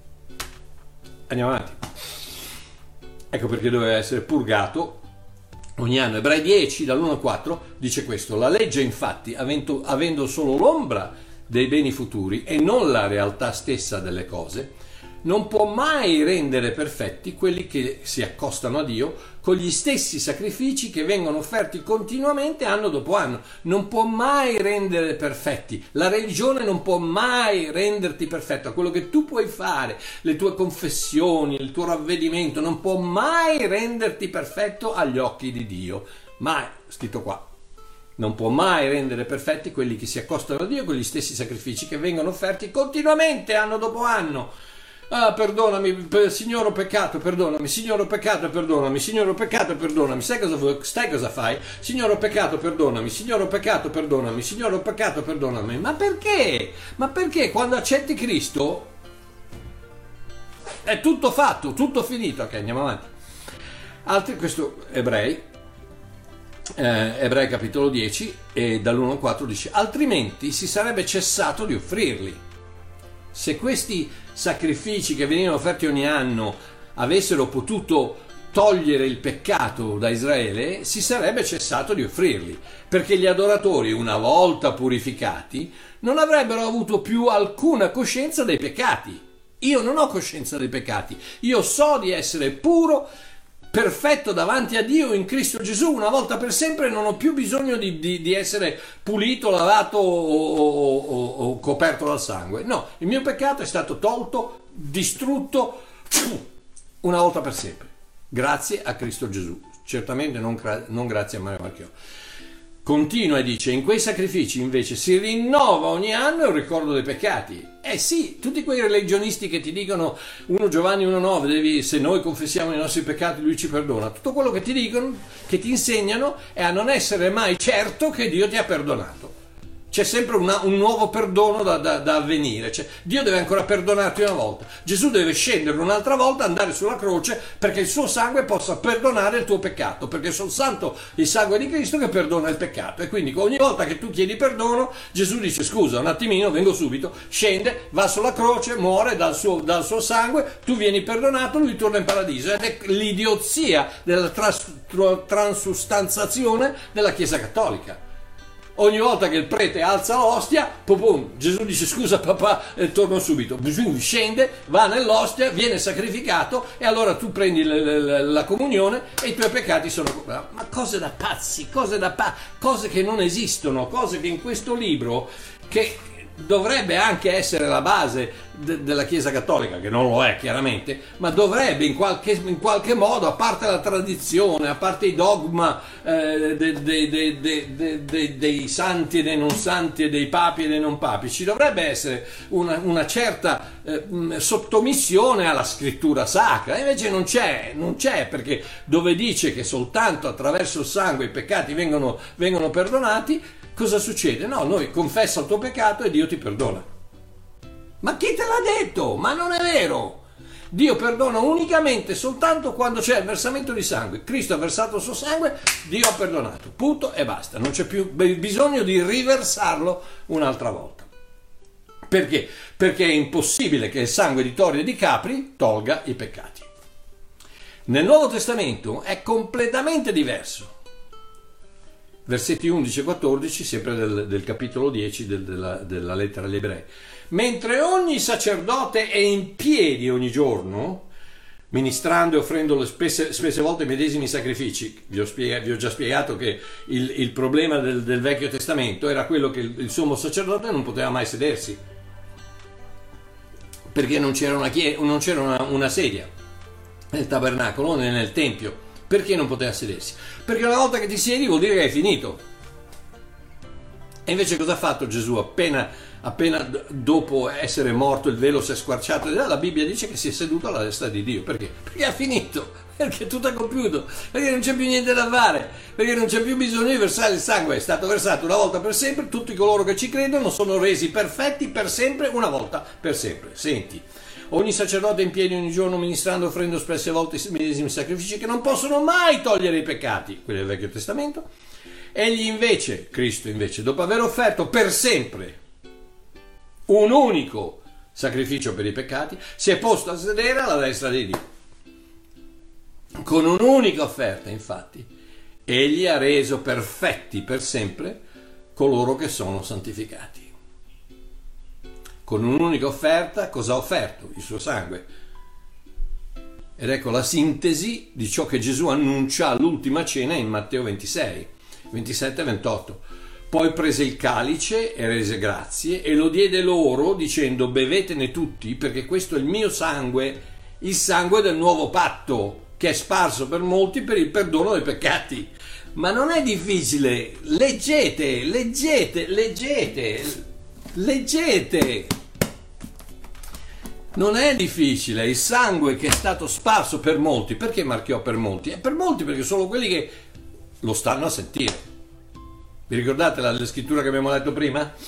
Andiamo avanti. Ecco perché doveva essere purgato ogni anno. Ebrei 10, dall'1 al 4, dice questo. La legge, infatti, avendo, avendo solo l'ombra dei beni futuri e non la realtà stessa delle cose, non può mai rendere perfetti quelli che si accostano a Dio con gli stessi sacrifici che vengono offerti continuamente anno dopo anno. Non può mai rendere perfetti. La religione non può mai renderti perfetto. Quello che tu puoi fare, le tue confessioni, il tuo ravvedimento, non può mai renderti perfetto agli occhi di Dio. Mai, scritto qua. Non può mai rendere perfetti quelli che si accostano a Dio con gli stessi sacrifici che vengono offerti continuamente anno dopo anno. Ah, perdonami, signore, ho peccato, perdonami, signore, ho peccato, perdonami, signore, ho peccato, perdonami. Sai cosa, stai cosa fai? Signore, ho peccato, perdonami, signore, ho peccato, perdonami, signore, ho peccato, perdonami. Ma perché? Ma perché quando accetti Cristo è tutto fatto, tutto finito. Ok, andiamo avanti. Altri, questo ebrei, eh, ebrei capitolo 10 e dall'1 al 4 dice, altrimenti si sarebbe cessato di offrirli. Se questi sacrifici che venivano offerti ogni anno avessero potuto togliere il peccato da Israele, si sarebbe cessato di offrirli, perché gli adoratori, una volta purificati, non avrebbero avuto più alcuna coscienza dei peccati. Io non ho coscienza dei peccati, io so di essere puro perfetto davanti a Dio in Cristo Gesù una volta per sempre non ho più bisogno di, di, di essere pulito, lavato o, o, o, o, coperto dal sangue. No, il mio peccato è stato tolto, distrutto una volta per sempre. Grazie a Cristo Gesù. Certamente non, non grazie a Mario Marchiò. Continua e dice, in quei sacrifici invece si rinnova ogni anno il ricordo dei peccati. Eh sì, tutti quei religionisti che ti dicono 1 Giovanni 1.9, devi, se noi confessiamo i nostri peccati lui ci perdona, tutto quello che ti dicono, che ti insegnano è a non essere mai certo che Dio ti ha perdonato c'è sempre una, un nuovo perdono da, da, da avvenire. Cioè, Dio deve ancora perdonarti una volta. Gesù deve scendere un'altra volta, andare sulla croce perché il suo sangue possa perdonare il tuo peccato. Perché è soltanto il sangue di Cristo che perdona il peccato. E quindi ogni volta che tu chiedi perdono, Gesù dice: Scusa, un attimino, vengo subito. Scende, va sulla croce, muore dal suo, dal suo sangue. Tu vieni perdonato, lui torna in paradiso. Ed è l'idiozia della trans, transustanzazione della Chiesa Cattolica ogni volta che il prete alza l'ostia, pum, Gesù dice scusa papà, e torno subito. Gesù scende, va nell'ostia, viene sacrificato e allora tu prendi la, la, la comunione e i tuoi peccati sono... Ma cose da pazzi, cose da pazzi, cose che non esistono, cose che in questo libro che dovrebbe anche essere la base de- della Chiesa Cattolica, che non lo è chiaramente, ma dovrebbe in qualche, in qualche modo, a parte la tradizione, a parte i dogma eh, de- de- dei santi e dei non santi e dei papi e dei non papi, ci dovrebbe essere una, una certa eh, sottomissione alla scrittura sacra, invece non c'è, non c'è, perché dove dice che soltanto attraverso il sangue i peccati vengono, vengono perdonati, cosa succede? No, noi confessa il tuo peccato e Dio ti perdona. Ma chi te l'ha detto? Ma non è vero! Dio perdona unicamente soltanto quando c'è il versamento di sangue. Cristo ha versato il suo sangue, Dio ha perdonato. Punto e basta. Non c'è più bisogno di riversarlo un'altra volta. Perché? Perché è impossibile che il sangue di tori e di capri tolga i peccati. Nel Nuovo Testamento è completamente diverso versetti 11 e 14, sempre del, del capitolo 10 del, della, della lettera agli ebrei. Mentre ogni sacerdote è in piedi ogni giorno, ministrando e offrendo spesse, spesse, volte i medesimi sacrifici. Vi ho, spiega, vi ho già spiegato che il, il problema del, del, Vecchio Testamento era quello che il, il sommo sacerdote non poteva mai sedersi, perché non c'era una, non c'era una, una sedia nel tabernacolo né nel tempio. Perché non poteva sedersi? Perché una volta che ti siedi vuol dire che hai finito. E invece cosa ha fatto Gesù appena, appena dopo essere morto il velo si è squarciato? La Bibbia dice che si è seduto alla destra di Dio. Perché? Perché ha finito, perché tutto è compiuto, perché non c'è più niente da fare, perché non c'è più bisogno di versare il sangue, è stato versato una volta per sempre, tutti coloro che ci credono sono resi perfetti per sempre, una volta per sempre. Senti, Ogni sacerdote in piedi ogni giorno ministrando offrendo spesse volte i medesimi sacrifici che non possono mai togliere i peccati, quelli del Vecchio Testamento. Egli invece, Cristo invece, dopo aver offerto per sempre un unico sacrificio per i peccati, si è posto a sedere alla destra di Dio. Con un'unica offerta, infatti, egli ha reso perfetti per sempre coloro che sono santificati con un'unica offerta, cosa ha offerto? Il suo sangue. Ed ecco la sintesi di ciò che Gesù annuncia all'ultima cena in Matteo 26, 27 e 28. Poi prese il calice e rese grazie e lo diede loro dicendo bevetene tutti perché questo è il mio sangue, il sangue del nuovo patto che è sparso per molti per il perdono dei peccati. Ma non è difficile, leggete, leggete, leggete. Leggete! Non è difficile, il sangue che è stato sparso per molti, perché marchiò per molti? È per molti perché sono quelli che lo stanno a sentire. Vi ricordate la, la scrittura che abbiamo letto prima?